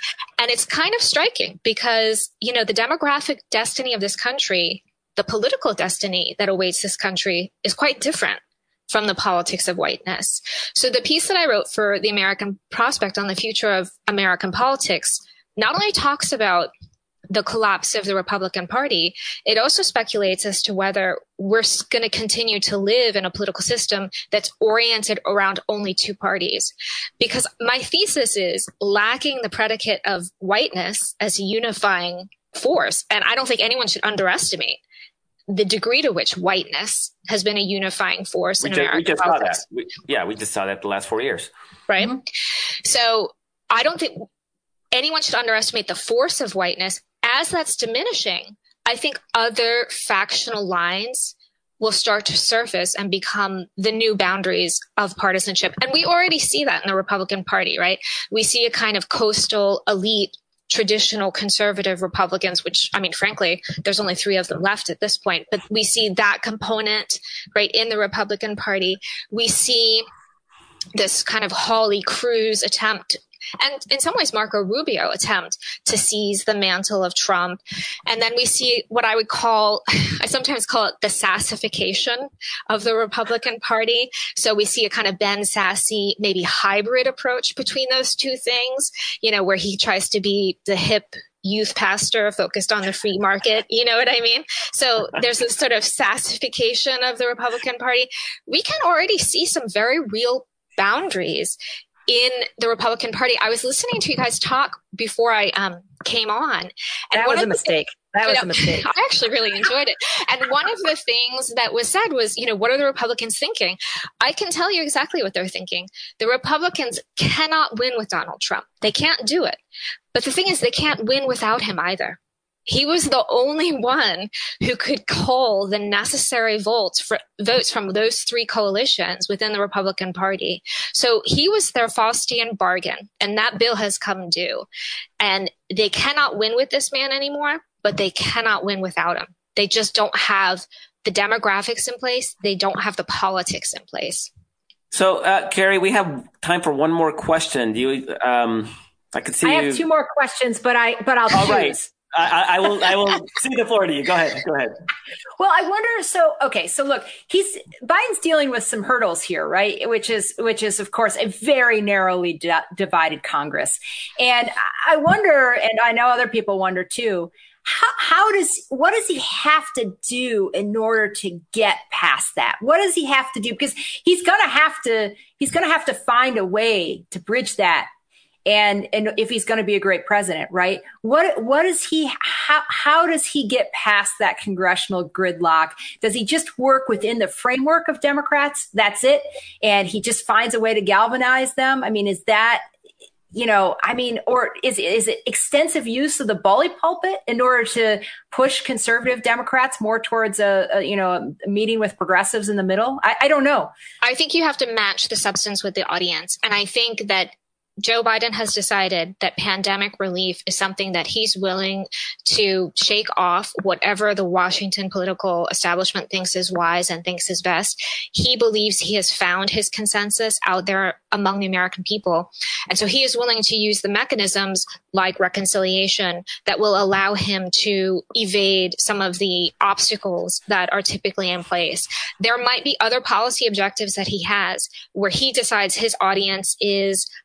And it's kind of striking because, you know, the demographic destiny of this country, the political destiny that awaits this country is quite different from the politics of whiteness. So the piece that I wrote for the American Prospect on the future of American politics not only talks about the collapse of the Republican Party, it also speculates as to whether we're going to continue to live in a political system that's oriented around only two parties. Because my thesis is lacking the predicate of whiteness as a unifying force. And I don't think anyone should underestimate the degree to which whiteness has been a unifying force we in just, American we just politics. Saw that. We, yeah, we just saw that the last four years. Right. Mm-hmm. So I don't think anyone should underestimate the force of whiteness. As that's diminishing, I think other factional lines will start to surface and become the new boundaries of partisanship. And we already see that in the Republican Party, right? We see a kind of coastal elite traditional conservative Republicans, which I mean, frankly, there's only three of them left at this point, but we see that component right in the Republican Party. We see this kind of Hawley Cruz attempt and in some ways Marco Rubio attempt to seize the mantle of Trump. And then we see what I would call, I sometimes call it the sassification of the Republican Party. So we see a kind of Ben Sasse, maybe hybrid approach between those two things, you know, where he tries to be the hip youth pastor focused on the free market. You know what I mean? So there's this sort of sassification of the Republican Party. We can already see some very real boundaries in the Republican Party. I was listening to you guys talk before I um, came on. And that was a mistake. That was know, a mistake. I actually really enjoyed it. And one of the things that was said was, you know, what are the Republicans thinking? I can tell you exactly what they're thinking. The Republicans cannot win with Donald Trump. They can't do it. But the thing is, they can't win without him either. He was the only one who could call the necessary votes for votes from those three coalitions within the Republican Party. So he was their Faustian bargain, and that bill has come due. And they cannot win with this man anymore, but they cannot win without him. They just don't have the demographics in place. They don't have the politics in place. So, uh, Kerry, we have time for one more question. Do you? Um, I could see. I have you... two more questions, but I but I'll All choose. Right. I, I, will. I will see the floor to you. Go ahead. Go ahead. Well, I wonder. So, okay. So, look, he's Biden's dealing with some hurdles here, right? Which is, which is, of course, a very narrowly di- divided Congress, and I wonder, and I know other people wonder too. How, how does what does he have to do in order to get past that? What does he have to do? Because he's gonna have to he's gonna have to find a way to bridge that and and if he's going to be a great president, right? What what is he? How how does he get past that congressional gridlock? Does he just work within the framework of Democrats? That's it, and he just finds a way to galvanize them. I mean, is that you know, I mean, or is is it extensive use of the bully pulpit in order to push conservative Democrats more towards a, a you know a meeting with progressives in the middle? I, I, don't know. I think you have to match the substance with the audience, and I think that Joe Biden has decided that pandemic relief is something that he's willing to shake off whatever the Washington political establishment thinks is wise and thinks is best. He believes he has found his consensus out there among the American people. And so he is willing to use the mechanisms like reconciliation that will allow him to evade some of the obstacles that are typically in place. There might be other policy objectives that he has where he decides his audience is